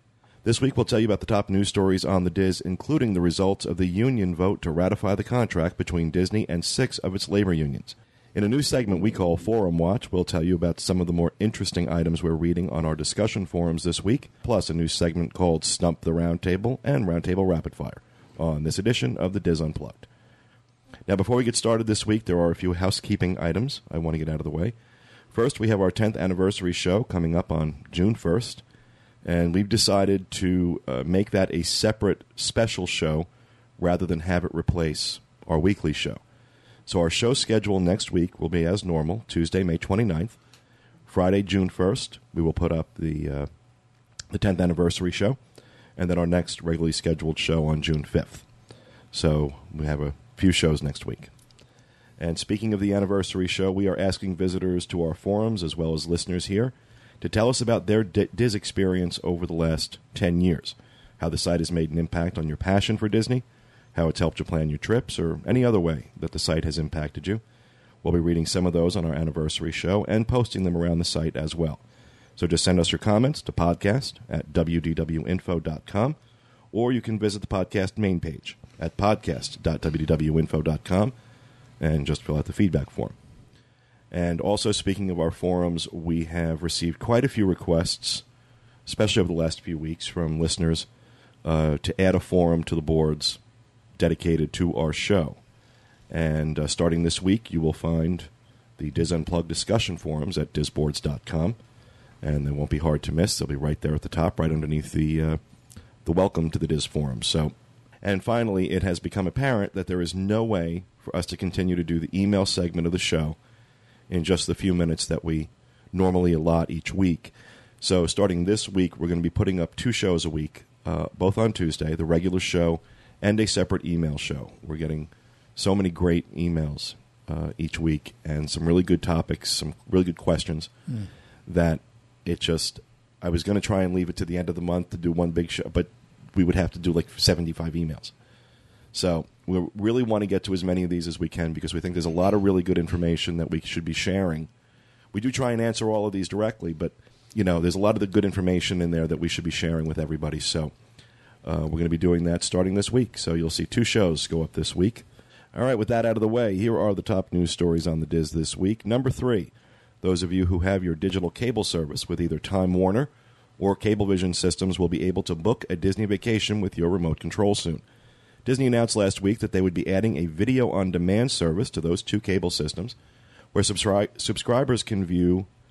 This week, we'll tell you about the top news stories on the Diz, including the results of the union vote to ratify the contract between Disney and six of its labor unions. In a new segment we call Forum Watch, we'll tell you about some of the more interesting items we're reading on our discussion forums this week, plus a new segment called Stump the Roundtable and Roundtable Rapid Fire on this edition of the Diz Unplugged. Now, before we get started this week, there are a few housekeeping items I want to get out of the way. First, we have our 10th anniversary show coming up on June 1st, and we've decided to uh, make that a separate special show rather than have it replace our weekly show. So, our show schedule next week will be as normal Tuesday, May 29th. Friday, June 1st, we will put up the, uh, the 10th anniversary show, and then our next regularly scheduled show on June 5th. So, we have a few shows next week. And speaking of the anniversary show, we are asking visitors to our forums as well as listeners here to tell us about their D- Diz experience over the last 10 years, how the site has made an impact on your passion for Disney, how it's helped you plan your trips, or any other way that the site has impacted you. We'll be reading some of those on our anniversary show and posting them around the site as well. So just send us your comments to podcast at wdwinfo.com, or you can visit the podcast main page at podcast.wdwinfo.com and just fill out the feedback form. And also, speaking of our forums, we have received quite a few requests, especially over the last few weeks, from listeners uh, to add a forum to the boards dedicated to our show. And uh, starting this week, you will find the Diz Unplugged discussion forums at disboards.com. And they won't be hard to miss. They'll be right there at the top, right underneath the, uh, the welcome to the Diz forum. So, and finally, it has become apparent that there is no way for us to continue to do the email segment of the show in just the few minutes that we normally allot each week. So, starting this week, we're going to be putting up two shows a week, uh, both on Tuesday, the regular show and a separate email show. We're getting so many great emails uh, each week and some really good topics, some really good questions that it just, I was going to try and leave it to the end of the month to do one big show, but we would have to do like 75 emails. So we really want to get to as many of these as we can because we think there's a lot of really good information that we should be sharing. We do try and answer all of these directly, but you know, there's a lot of the good information in there that we should be sharing with everybody. So uh, we're going to be doing that starting this week. So you'll see two shows go up this week. All right, with that out of the way, here are the top news stories on the Diz this week. Number three, those of you who have your digital cable service with either Time Warner or Cablevision systems will be able to book a Disney vacation with your remote control soon. Disney announced last week that they would be adding a video on demand service to those two cable systems where subscri- subscribers can view